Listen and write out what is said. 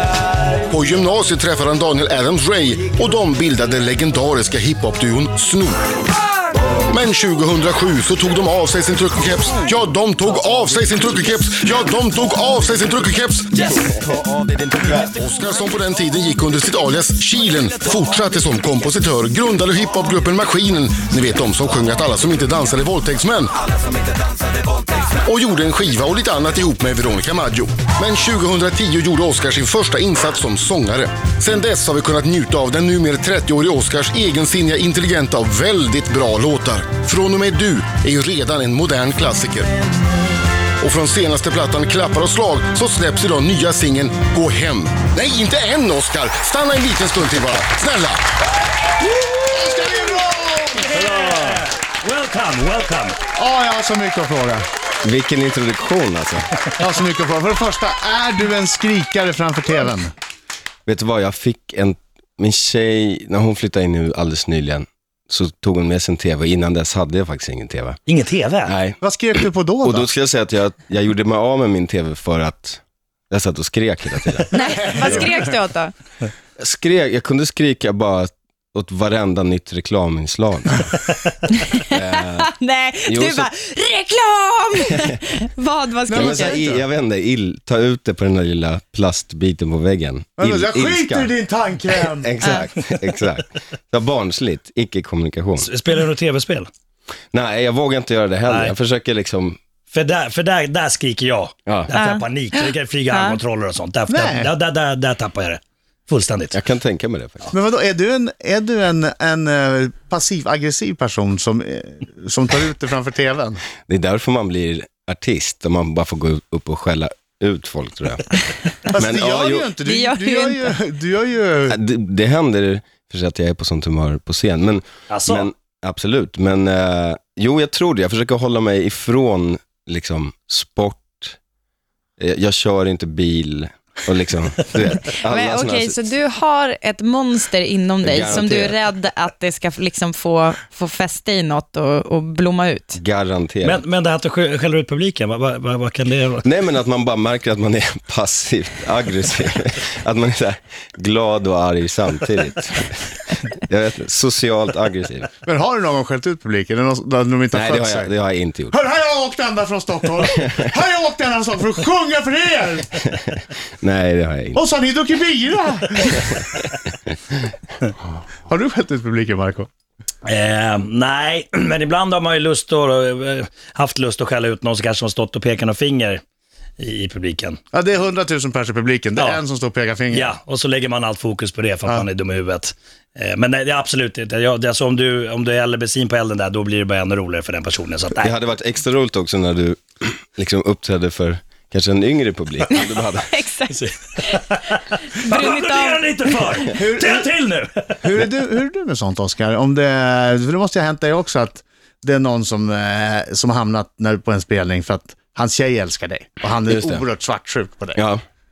På gymnasiet träffade han Daniel Adams Ray och de bildade den legendariska hiphopduon Snoop. Men 2007 så tog de av sig sin truckerkeps. Ja, de tog av sig sin truckerkeps. Ja, de tog av sig sin truckerkeps. Oskar som på den tiden gick under sitt alias Kilen fortsatte som kompositör, grundade hiphopgruppen Maskinen, ni vet de som sjöng att alla som inte dansade är våldtäktsmän. Och gjorde en skiva och lite annat ihop med Veronica Maggio. Men 2010 gjorde Oskar sin första insats som sångare. Sen dess har vi kunnat njuta av den numera 30-årige Oskars egensinniga, intelligenta och väldigt bra låtar. Från och med Du är ju redan en modern klassiker. Och från senaste plattan Klappar och slag så släpps idag nya singeln Gå hem. Nej, inte än Oscar! Stanna en liten stund till bara. Snälla! Welcome, welcome! Ja, jag har så mycket att fråga. Vilken introduktion alltså. Jag har så mycket att fråga. För det första, är du en skrikare framför TVn? Vet du vad, jag fick en, min tjej, när hon flyttade in nu alldeles nyligen, så tog hon med sig en TV. Innan dess hade jag faktiskt ingen TV. Ingen TV? Nej. Vad skrek du på då? Och då? då ska jag säga att jag, jag gjorde mig av med min TV för att jag satt och skrek hela tiden. Nej, vad skrek du åt då? Jag, skrek, jag kunde skrika bara åt varenda nytt reklaminslag. Nej, Jo, du så- bara reklam! vad var Jag, men så här, skriket? i- jag vet inte, ill, ta ut det på den där lilla plastbiten på väggen. Vänta, Ill- jag skiter ilska. i din tandkräm! Exakt, exakt. Så barnsligt, icke-kommunikation. Spelar du något TV-spel? Nej, jag vågar inte göra det heller. Nej. Jag försöker liksom, För där, för där, där skriker jag. ja, Där får jag panik. Det kan flyga armkontroller och sånt. Där, Nej. där, där, där, där, tappar jag det. Fullständigt. jag kan tänka mig det faktiskt. Men vadå, är du en, är du en, en eh, passiv-aggressiv person som, eh, som tar ut det framför TVn? Det är därför man blir artist, och man bara får gå upp och skälla ut folk tror jag. Fast Men, det gör ja, du jo. ju inte. Det Du, gör du, du gör ju, du gör ju... Det, det händer för sig att jag är på sånt humör på scen, men, Alltså, men absolut. Men eh, jo, jag tror det. Jag försöker hålla mig ifrån liksom sport, Eh, jag, jag kör inte bil och liksom, du vet. alla Men, såna här- okej, så du har ett monster inom dig som du är rädd att det ska liksom få, få fäste i något och, och blomma ut? Garanterat. men, men det här att du sk- skäller ut publiken, vad, vad, vad, vad kan det vara? Nej men att man bara märker att man är passivt aggressiv. Att man är så här glad och arg samtidigt. Jag vet inte, socialt aggressiv. Men har du någon gång skällt ut publiken? Är det någon- Där de inte har Nej det skött har, sig? jag, det har jag inte gjort. Hör, här har jag åkt ända från Stockholm. Här har jag åkt ända från Stockholm för att sjunga för er. Nej det har jag inte. Och så har ni druckit bira. har du skällt ut publiken, Marco? Eh, nej, men ibland har man ju lust att, eh, haft lust att skälla ut någon som kanske har stått och pekat något finger i, i publiken. Ja, det är 100 000 pers i publiken. Det är Ja. en som står och pekar finger. Ja, och så lägger man allt fokus på det för att man är dum i huvudet. Eh, Men nej, det är absolut inte. Jag, det, alltså om, du, om du häller bensin på elden där, då blir det bara ännu roligare för den personen. Så att, Det nej. hade varit extra roligt också när du liksom uppträdde för kanske en yngre publik. Om du bara hade, Exakt. Vad Brunnit applåderar av. ni inte för? Tänk till nu! Hur, är du, hur är du med sånt, Oskar? Om det, för det måste ju ha hänt dig också att det är någon som, eh, som har hamnat när, på en spelning för att hans tjej älskar dig och han Just är det. oerhört svartsjuk på dig. ja,